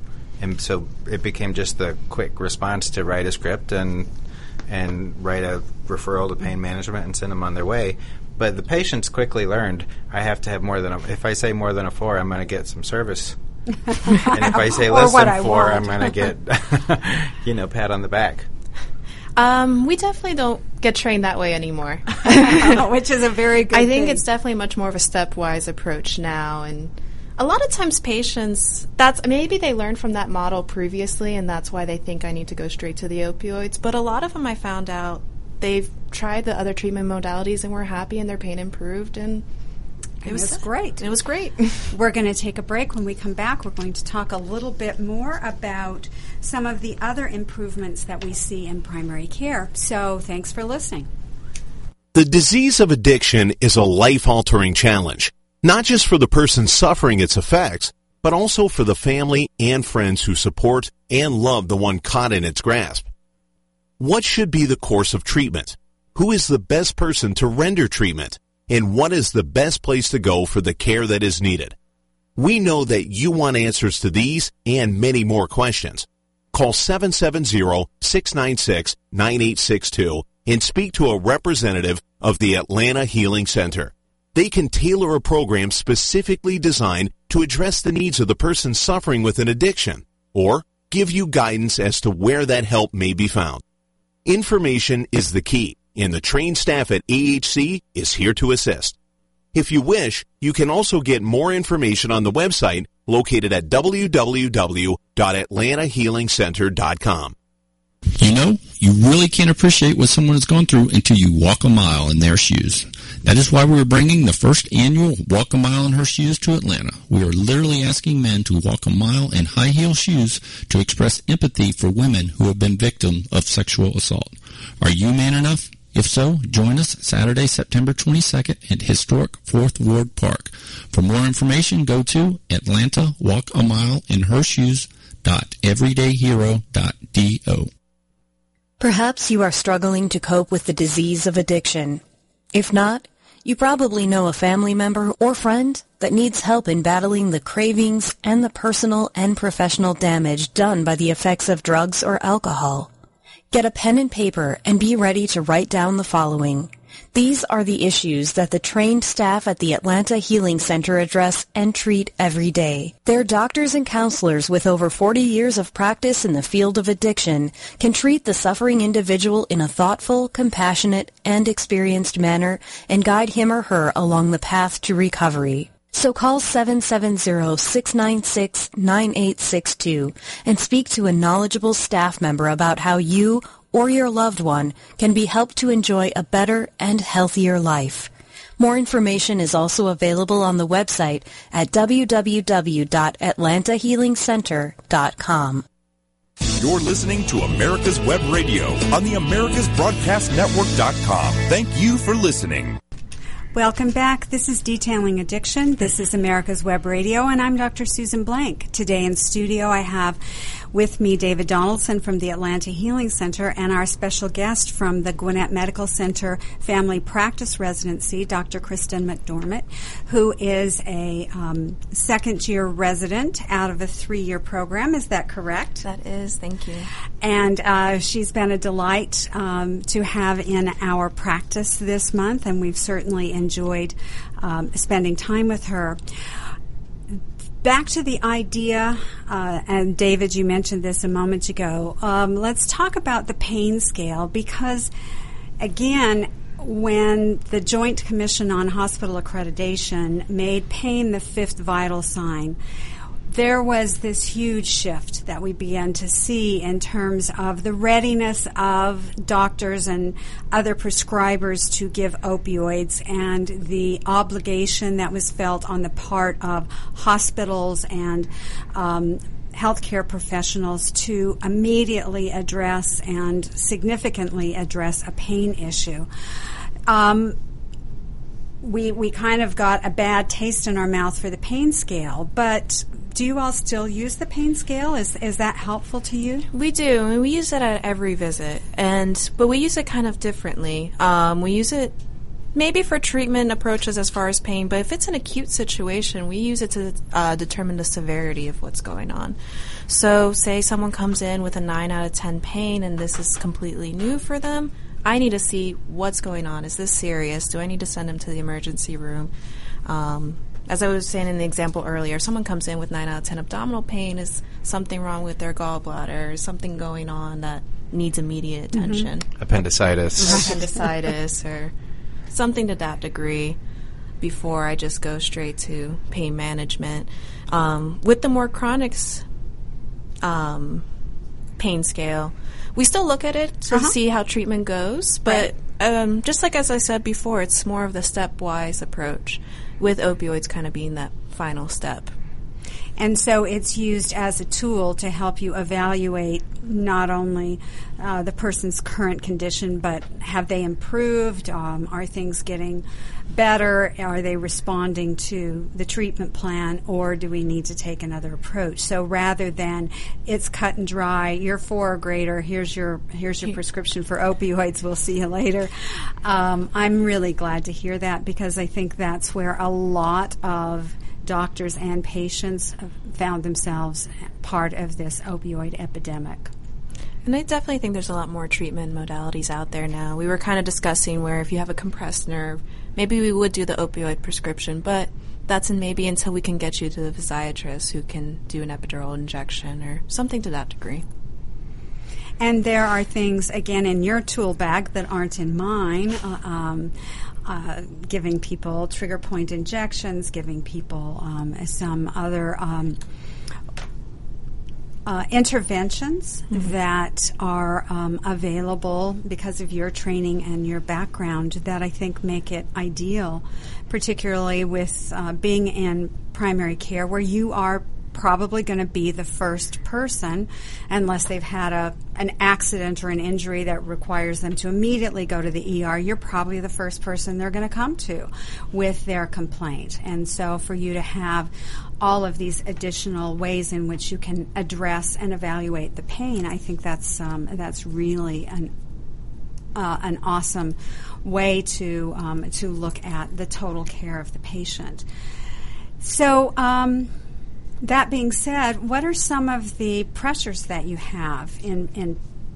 And so it became just the quick response to write a script and and write a referral to pain management and send them on their way. But the patients quickly learned I have to have more than a, if I say more than a four, I'm going to get some service. and if I say less than four, I'm going to get, you know, pat on the back. Um, we definitely don't get trained that way anymore, which is a very good. I think thing. it's definitely much more of a stepwise approach now, and a lot of times patients that's maybe they learned from that model previously, and that's why they think I need to go straight to the opioids. But a lot of them, I found out they've tried the other treatment modalities and were happy, and their pain improved, and it was, was great. It was great. we're going to take a break. When we come back, we're going to talk a little bit more about some of the other improvements that we see in primary care. So, thanks for listening. The disease of addiction is a life altering challenge, not just for the person suffering its effects, but also for the family and friends who support and love the one caught in its grasp. What should be the course of treatment? Who is the best person to render treatment? And what is the best place to go for the care that is needed. We know that you want answers to these and many more questions. Call 770-696-9862 and speak to a representative of the Atlanta Healing Center. They can tailor a program specifically designed to address the needs of the person suffering with an addiction or give you guidance as to where that help may be found. Information is the key and the trained staff at AHC is here to assist. If you wish, you can also get more information on the website located at www.atlantahealingcenter.com. You know, you really can't appreciate what someone has gone through until you walk a mile in their shoes. That is why we're bringing the first annual Walk a Mile in Her Shoes to Atlanta. We are literally asking men to walk a mile in high heel shoes to express empathy for women who have been victim of sexual assault. Are you man enough? If so, join us Saturday, September 22nd at historic Fourth Ward Park. For more information, go to Atlanta Walk a Mile in Her Shoes Shoes.everydayhero.do. Perhaps you are struggling to cope with the disease of addiction. If not, You probably know a family member or friend that needs help in battling the cravings and the personal and professional damage done by the effects of drugs or alcohol. Get a pen and paper and be ready to write down the following. These are the issues that the trained staff at the Atlanta Healing Center address and treat every day. Their doctors and counselors with over 40 years of practice in the field of addiction can treat the suffering individual in a thoughtful, compassionate, and experienced manner and guide him or her along the path to recovery. So call 770-696-9862 and speak to a knowledgeable staff member about how you or your loved one can be helped to enjoy a better and healthier life. More information is also available on the website at www.atlantahealingcenter.com. You're listening to America's Web Radio on the AmericasBroadcastNetwork.com. Thank you for listening. Welcome back. This is Detailing Addiction. This is America's Web Radio, and I'm Dr. Susan Blank. Today in studio, I have with me David Donaldson from the Atlanta Healing Center and our special guest from the Gwinnett Medical Center Family Practice Residency, Dr. Kristen McDermott, who is a um, second year resident out of a three year program. Is that correct? That is. Thank you. And uh, she's been a delight um, to have in our practice this month, and we've certainly enjoyed um, spending time with her back to the idea, uh, and David, you mentioned this a moment ago. Um, let's talk about the pain scale because, again, when the Joint Commission on Hospital Accreditation made pain the fifth vital sign, there was this huge shift that we began to see in terms of the readiness of doctors and other prescribers to give opioids and the obligation that was felt on the part of hospitals and um, healthcare professionals to immediately address and significantly address a pain issue. Um, we we kind of got a bad taste in our mouth for the pain scale, but do you all still use the pain scale? Is is that helpful to you? We do, and we use it at every visit, and but we use it kind of differently. Um, we use it maybe for treatment approaches as far as pain, but if it's an acute situation, we use it to uh, determine the severity of what's going on. So, say someone comes in with a nine out of ten pain, and this is completely new for them. I need to see what's going on. Is this serious? Do I need to send them to the emergency room? Um, as I was saying in the example earlier, someone comes in with 9 out of 10 abdominal pain, is something wrong with their gallbladder, is something going on that needs immediate mm-hmm. attention. Mm-hmm. Appendicitis. Appendicitis or something to that degree before I just go straight to pain management. Um, with the more chronic um, pain scale, we still look at it to uh-huh. see how treatment goes, but right. um, just like as I said before, it's more of the stepwise approach with opioids kind of being that final step. And so it's used as a tool to help you evaluate not only uh, the person's current condition, but have they improved? Um, are things getting better? Are they responding to the treatment plan, or do we need to take another approach? So rather than it's cut and dry, you're four or greater. Here's your here's your prescription for opioids. We'll see you later. Um, I'm really glad to hear that because I think that's where a lot of doctors and patients found themselves part of this opioid epidemic. And I definitely think there's a lot more treatment modalities out there now. We were kind of discussing where if you have a compressed nerve, maybe we would do the opioid prescription, but that's in maybe until we can get you to the physiatrist who can do an epidural injection or something to that degree. And there are things, again, in your tool bag that aren't in mine. Uh, um, uh, giving people trigger point injections, giving people um, some other um, uh, interventions mm-hmm. that are um, available because of your training and your background that I think make it ideal, particularly with uh, being in primary care where you are probably going to be the first person, unless they've had a an accident or an injury that requires them to immediately go to the ER. You're probably the first person they're going to come to with their complaint. And so, for you to have all of these additional ways in which you can address and evaluate the pain, I think that's um, that's really an uh, an awesome way to um, to look at the total care of the patient. So. Um, that being said, what are some of the pressures that you have in, in